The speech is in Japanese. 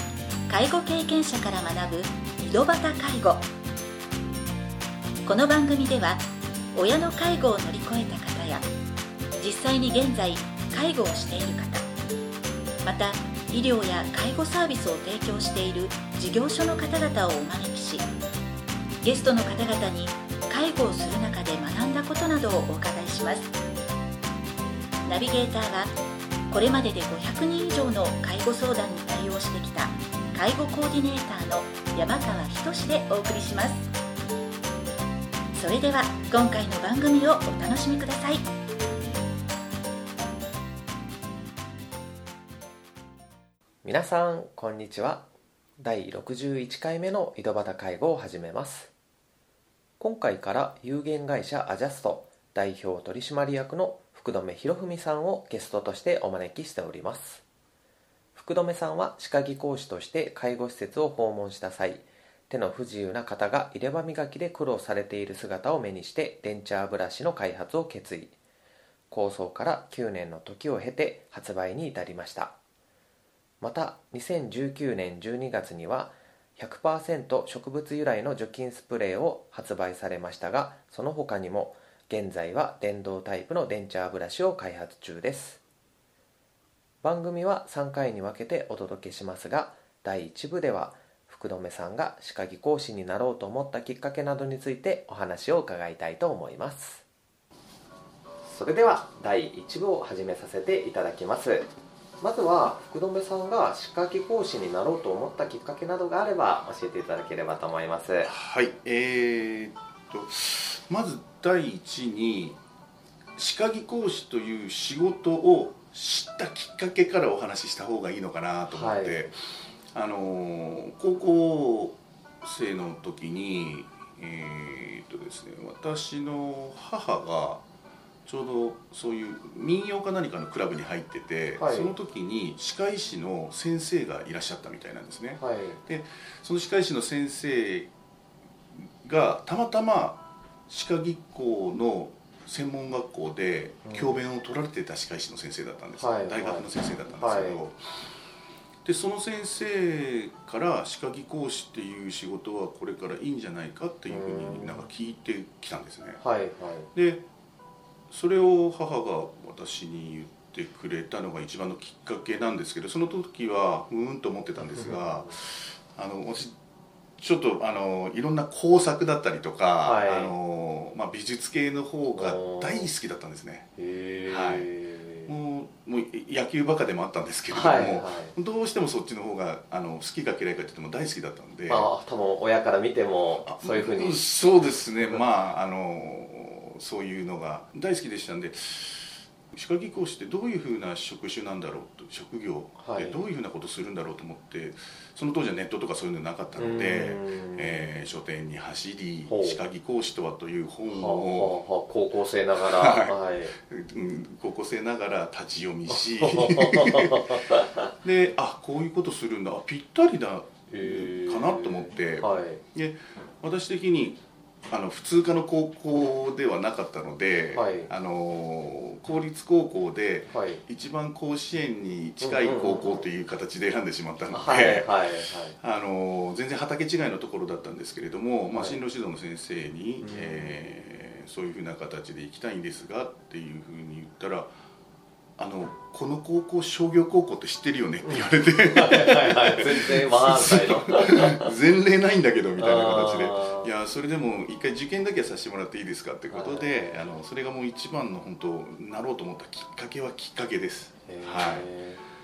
介護経験者から学ぶ井戸端介護。この番組では親の介護を乗り越えた方や実際に現在介護をしている方また医療や介護サービスを提供している事業所の方々をお招きしゲストの方々に介護をする中で学んだことなどをお伺いします。ナビゲーターはこれまでで500人以上の介護相談に対応してきた介護コーディネーターの山川仁でお送りします。それでは今回の番組をお楽しみください。皆さんこんにちは。第61回目の井戸端介護を始めます。今回から有限会社アジャスト代表取締役の福留博文さんをゲストとしてお招きしております。福留さんは歯科技講師として介護施設を訪問した際手の不自由な方が入れ歯磨きで苦労されている姿を目にしてデンチャーブラシの開発を決意。構想から9年の時を経て発売に至りました。また2019年12月には100%植物由来の除菌スプレーを発売されましたがその他にも現在は電動タイプのデンチャーブラシを開発中です。番組は3回に分けてお届けしますが第1部では福留さんが歯科技講師になろうと思ったきっかけなどについてお話を伺いたいと思います。それでは第1部を始めさせていただきます。まずは福留さんが歯科技講師になろうと思ったきっかけなどがあれば教えていただければと思います。はいえー、っとまず第一に歯科技講師という仕事を知ったきっかけからお話しした方がいいのかなと思って、はい、あの高校生の時にえー、っとですね私の母がちょうどそういう民謡か何かのクラブに入ってて、はい、その時に歯科医師の先生がいらっしゃったみたいなんですね、はい、でその歯科医師の先生がたまたま歯科技工の専門学校で教鞭を取られてた歯科医師の先生だったんです、はい、大学の先生だったんですけど、はい、でその先生から歯科技講師っていう仕事はこれからいいんじゃないかっていうふうになんか聞いてきたんですね。はい。はい、でそれを母が私に言ってくれたのが一番のきっかけなんですけどその時はうんと思ってたんですが、あの私ちょっとあのいろんな工作だったりとか、はい、あのまあ、美術系の方が大好きだったんですね。はい、もうもう野球バカでもあったんですけれども、はいはい、どうしてもそっちの方があの好きか嫌いかって言っても大好きだったんで。あ多分親から見てもそういうふうに。そうですね。まああのそういうのが大好きでしたんで歯科技講師ってどういうふうな職種なんだろうと職業でどういうふうなことするんだろうと思って、はい、その当時はネットとかそういうのなかったので、えー、書店に走り「歯科技講師とは」という本を高校生ながら、はい、高校生ながら立ち読みし。であこういうことするんだ。ぴったりだかなと思って、はい、で私的にあの普通科の高校ではなかったので、はい、あの公立高校で一番甲子園に近い高校という形で選んでしまったので全然畑違いのところだったんですけれども、まあ、進路指導の先生に、えー、そういうふうな形で行きたいんですがっていうふうに言ったら。あのこの高校商業高校って知ってるよねって言われて。はいはい、全然わの。前例ない。んだけどみたいな形で。いやそれでも一回受験だけはさせてもらっていいですかってことで、はい、あのそれがもう一番の本当なろうと思ったきっかけはきっかけです。は